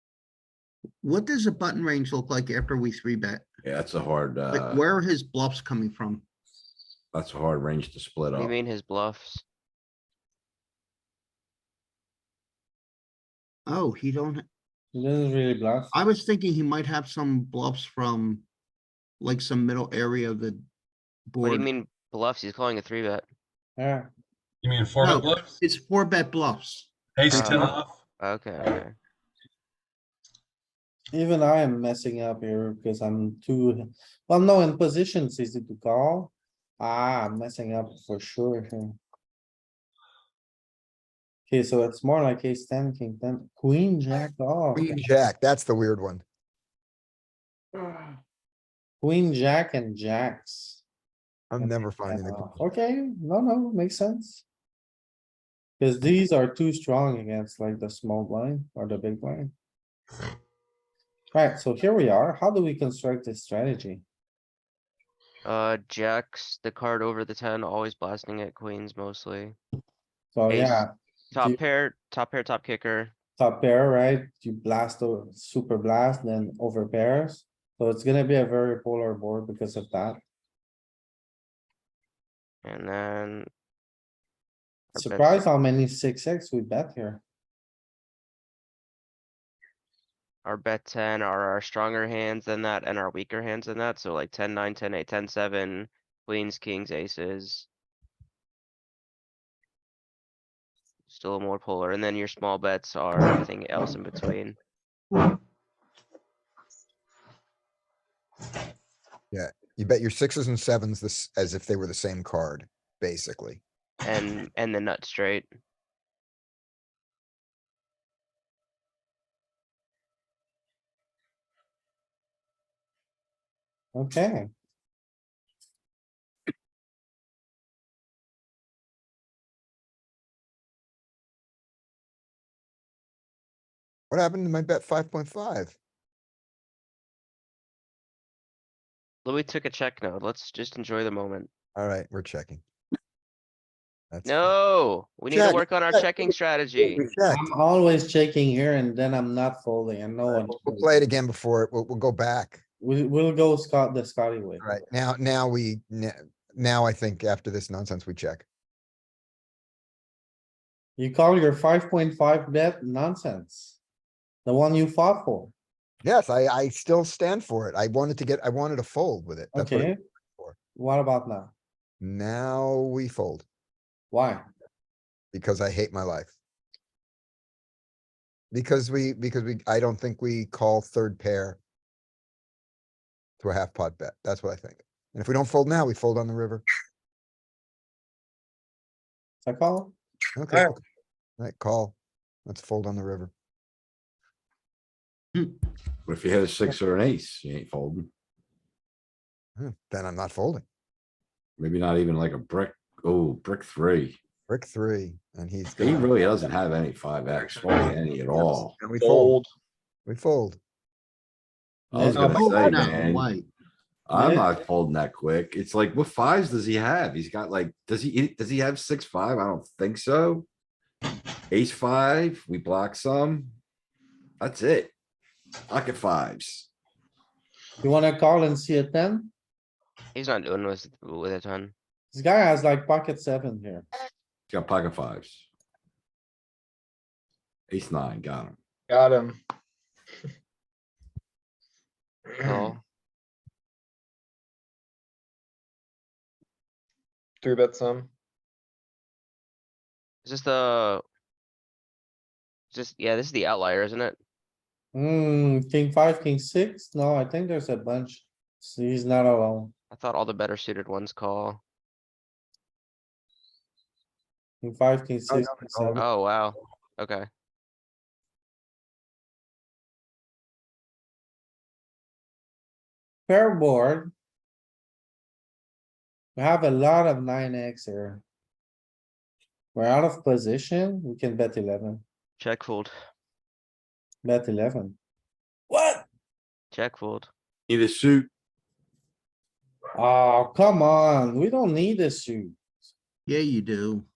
What does a button range look like after we three bet? Yeah, that's a hard, uh, Like where are his bluffs coming from? that's a hard range to split You up. mean his bluffs? Oh, he don't, He doesn't really bluff. I was thinking he might have some bluffs from like some middle area of the What do you board. mean bluffs? He's calling a three bet. Yeah, You mean four No. bet bluffs? It's four bet bluffs. Ace Uh, ten off? Okay, okay. even I am messing up here because I'm too, well, no, in position it's easy to call. Ah, I'm messing up for sure here. Okay, so it's more like ace ten, king ten, queen, jack off, Queen jack, that's the weird one. queen, jack and jacks. I'm Okay, never Yeah, finding it. Okay, no, no, makes sense. Cause these are too strong against like the small blind or the big blind. Right, so here we are. How do we construct this strategy? Uh, jacks, the card over the ten, always blasting at queens mostly. So Ace. yeah, Top you- pair, top pair, top kicker. top pair, right? You blast the super blast, then over pairs. So it's gonna be a very polar board because of that. And then. our bets- Surprised how many six X we bet here. Our bet ten are our stronger hands than that and our weaker hands than that, so like ten, nine, ten, eight, ten, seven, queens, kings, aces. Still more polar, and then your small bets are everything else in between. You bet your sixes and sevens this as if they were the same card, basically. And, and the nut straight. Okay. What happened to my bet five point five? Louis took a check note. Let's just enjoy the moment. Alright, we're checking. That's fine. No, we need to Check, work on our check, checking check, strategy. We checked. I'm always checking here and then I'm not folding and no Alright, one. We'll we'll play it again before, it- we'll, we'll go back. We, we'll go Scott, the Scotty way. Alright, now, now we, n- now I think after this nonsense, we check. You call your five point five bet nonsense. The one you fought for, Yes, I, I still stand for it. I wanted to get, I wanted to fold with it. That's what okay? it- for. What about now? Now we fold Why? because I hate my life. Because we, because we, I don't think we call third pair to a half pot bet. That's what I think. And if we don't fold now, we fold on the river. It's a call? Okay. Alright. Alright, call. Let's fold on the river. But if you hit a six or an ace, you ain't folding. Hmm, Then I'm not folding. Maybe not even like a brick. Oh, brick three. Brick three and he's. He gonna- really doesn't have any five X, any at all. And we fold. We fold. I was Yeah. gonna say, Oh, No, man, why? I'm Yeah. not folding that quick. It's like, what fives does he have? He's got like, does he, does he have six, five? I don't think so. Ace five, we block some. That's it. Pocket fives. You wanna call and see a ten? He's not doing with, with a ton. This guy has like pocket seven here. He's got pocket fives. Ace nine, got him. Got him. Call. Three bet some. Is this the? is this yeah, this is the outlier, isn't it? Hmm, king five, king six? No, I think there's a bunch. So he's not alone. I thought all the better suited ones call. King five, king Oh, six, no, no, king seven. Oh, wow. Okay. Pair board. We have a lot of nine X here. We're out of position. We can bet eleven, Check fold. bet eleven. What? Check fold. Need a suit. Oh, come on. We don't need a suit. Yeah, you do.